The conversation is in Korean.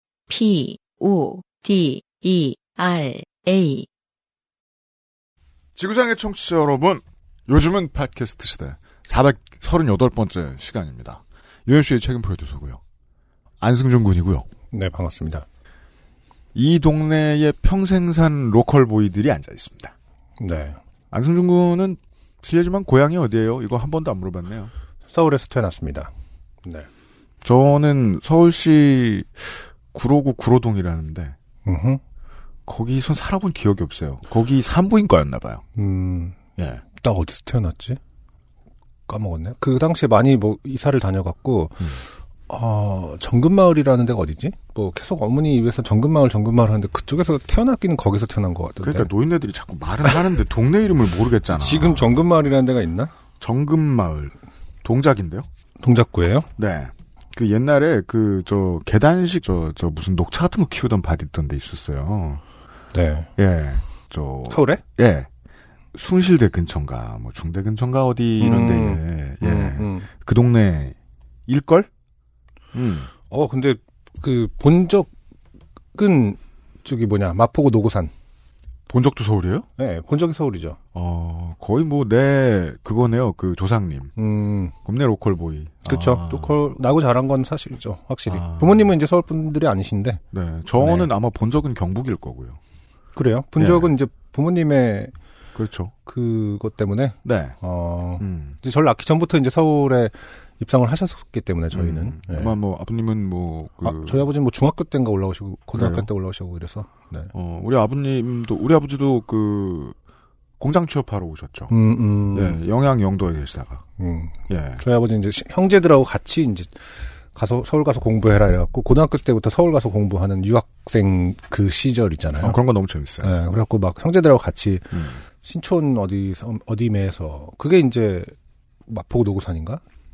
P, O, D, E, R, A. 지구상의 청취자 여러분, 요즘은 팟캐스트 시대 438번째 시간입니다. UMC의 책임 프로듀서고요. 안승준 군이고요. 네, 반갑습니다. 이 동네에 평생 산 로컬 보이들이 앉아 있습니다. 네. 안승준 군은 실례지만 고향이 어디예요? 이거 한 번도 안 물어봤네요. 서울에서 태어났습니다. 네. 저는 서울시 구로구 구로동이라는데 음흠. 거기서 살아본 기억이 없어요. 거기 산부인과였나 봐요. 음, 예. 나 어디서 태어났지? 까먹었네. 그 당시에 많이 뭐 이사를 다녀갔고, 음. 어, 정금마을이라는 데가 어디지? 뭐 계속 어머니 입에서 정금마을, 정금마을 하는데 그쪽에서 태어났기는 거기서 태어난 것 같은데. 그러니까 노인네들이 자꾸 말은 하는데 동네 이름을 모르겠잖아. 지금 정금마을이라는 데가 있나? 정금마을 동작인데요. 동작구예요 네. 그 옛날에 그 저 계단식 저 저 무슨 녹차 같은 거 키우던 밭 있던 데 있었어요. 네. 예. 저 서울에? 예. 숭실대 근처인가 뭐 중대 근처인가 어디 이런 음. 데에 예. 음, 음. 그 동네 일걸? 음. 어, 근데 그 본 적은 저기 뭐냐, 마포구 노구산. 본 적도 서울이에요? 네, 본 적이 서울이죠. 어, 거의 뭐 내 그거네요. 그 조상님. 음, 읍내 로컬보이. 그렇죠. 아, 로컬 나고 자란 건 사실이죠. 확실히. 아. 부모님은 이제 서울 분들이 아니신데 네. 저는 아마 본 적은 경북일 거고요. 그래요. 네. 분적은 이제 부모님의 그렇죠. 그것 때문에 네. 어 음. 이제 저를 낳기 전부터 이제 서울에 입상을 하셨기 때문에 저희는 음. 네. 아마 뭐 아버님은 뭐그 아, 저희 아버지는 뭐 중학교 때인가 올라오시고 고등학교 그래요? 때 올라오시고 이래서 네. 어, 우리 아버님도, 우리 아버지도 그, 공장 취업하러 오셨죠. 음, 음, 예, 영양 영도에 계시다가. 음. 예. 저희 아버지 이제 시- 형제들하고 같이 이제 가서 서울 가서 공부해라 이래갖고 고등학교 때부터 서울 가서 공부하는 유학생 그 시절 있잖아요. 어, 그런 건 너무 재밌어요. 예, 그래갖고 막 형제들하고 같이 음. 신촌 어디 섬- 어디 매에서 그게 이제 마포구 노구산인가?